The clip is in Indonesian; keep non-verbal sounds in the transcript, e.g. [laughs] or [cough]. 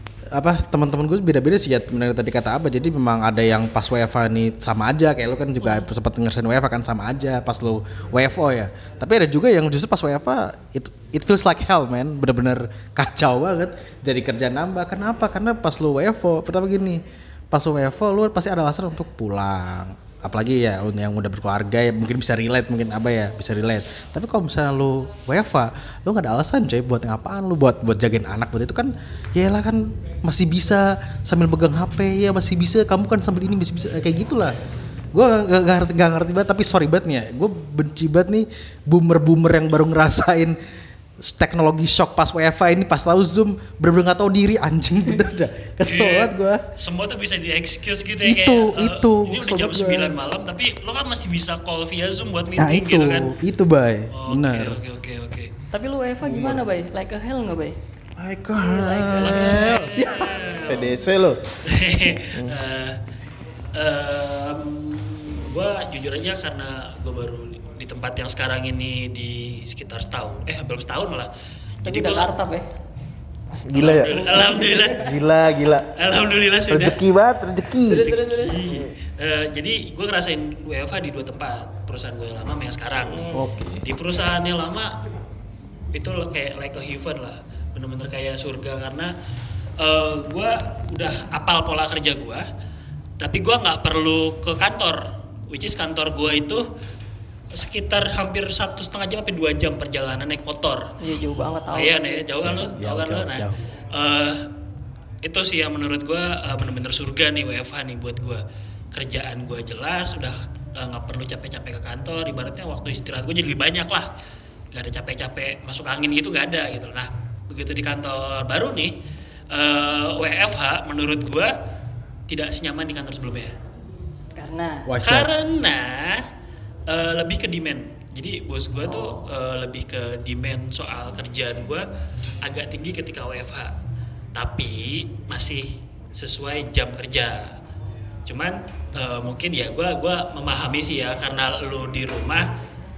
apa teman-teman gue beda-beda sih ya benar tadi kata apa jadi memang ada yang pas WFA nih sama aja kayak lu kan juga sempat ngerasain WFA kan sama aja pas lu WFO ya tapi ada juga yang justru pas WFA it, it feels like hell man bener-bener kacau banget jadi kerja nambah kenapa karena pas lu WFO pertama gini pas lu WFO lu pasti ada alasan untuk pulang apalagi ya yang udah berkeluarga ya mungkin bisa relate mungkin apa ya bisa relate tapi kalau misalnya lu WFA lu nggak ada alasan coy buat ngapaan lu buat buat jagain anak buat itu kan ya lah kan masih bisa sambil pegang HP ya masih bisa kamu kan sambil ini masih bisa Eh, kayak gitulah gue gak, gak ngerti gak ngerti banget tapi sorry banget nih ya gue benci banget nih boomer boomer yang baru ngerasain s- teknologi shock pas WFA ini pas tahu zoom bener-bener gak tahu diri anjing [laughs] bener dah kesel Iya. banget gue Semua tuh bisa di excuse gitu ya Itu, kayak, eh, itu, Ini kesel udah jam banget gua. 9 malam tapi lo kan masih bisa call via Zoom buat meeting nah itu gitu kan. itu bay Oke, bener Oke oke oke. Tapi lu UEFA Iya. gimana, Bay? Like a hell nggak, Bay? Eh. Ya. [laughs] CDC lo. Eh, gue jujur aja karena gue baru di- di tempat yang sekarang ini di sekitar setahun eh belum setahun malah Tapi gua- udah kartap ya. Gila ya. alhamdulillah Gila gila. alhamdulillah sudah Rezeki banget, [laughs] rezeki. Iya. Eh, jadi gue ngerasain WFH di dua tempat perusahaan gue lama sama yang sekarang Oke. di perusahaan yang lama itu lo- kayak like a heaven lah bener-bener kayak surga karena gue udah apal pola kerja gue tapi gue nggak perlu ke kantor which is kantor gue itu sekitar hampir satu setengah jam sampai dua jam perjalanan naik motor Iya jauh banget tahu. Iya nih, jauh kan lu, Jauh, jauh kan lu. jauh, Nah, jauh. eh, itu sih yang menurut gua eh, bener-bener surga nih WFH nih buat gua. Kerjaan gua jelas, udah eh, nggak perlu capek-capek ke kantor. Ibaratnya waktu istirahat gua jadi lebih banyak lah. Gak ada capek-capek masuk angin gitu gak ada gitu. Nah, begitu di kantor baru nih eh, WFH menurut gua tidak senyaman di kantor sebelumnya. Karena Wise dad. Karena eh, lebih ke demand. Jadi bos gua tuh eh, lebih ke demand soal kerjaan gua agak tinggi ketika WFH. Tapi masih sesuai jam kerja. Cuman eh, mungkin ya gua gua memahami sih ya karena lu di rumah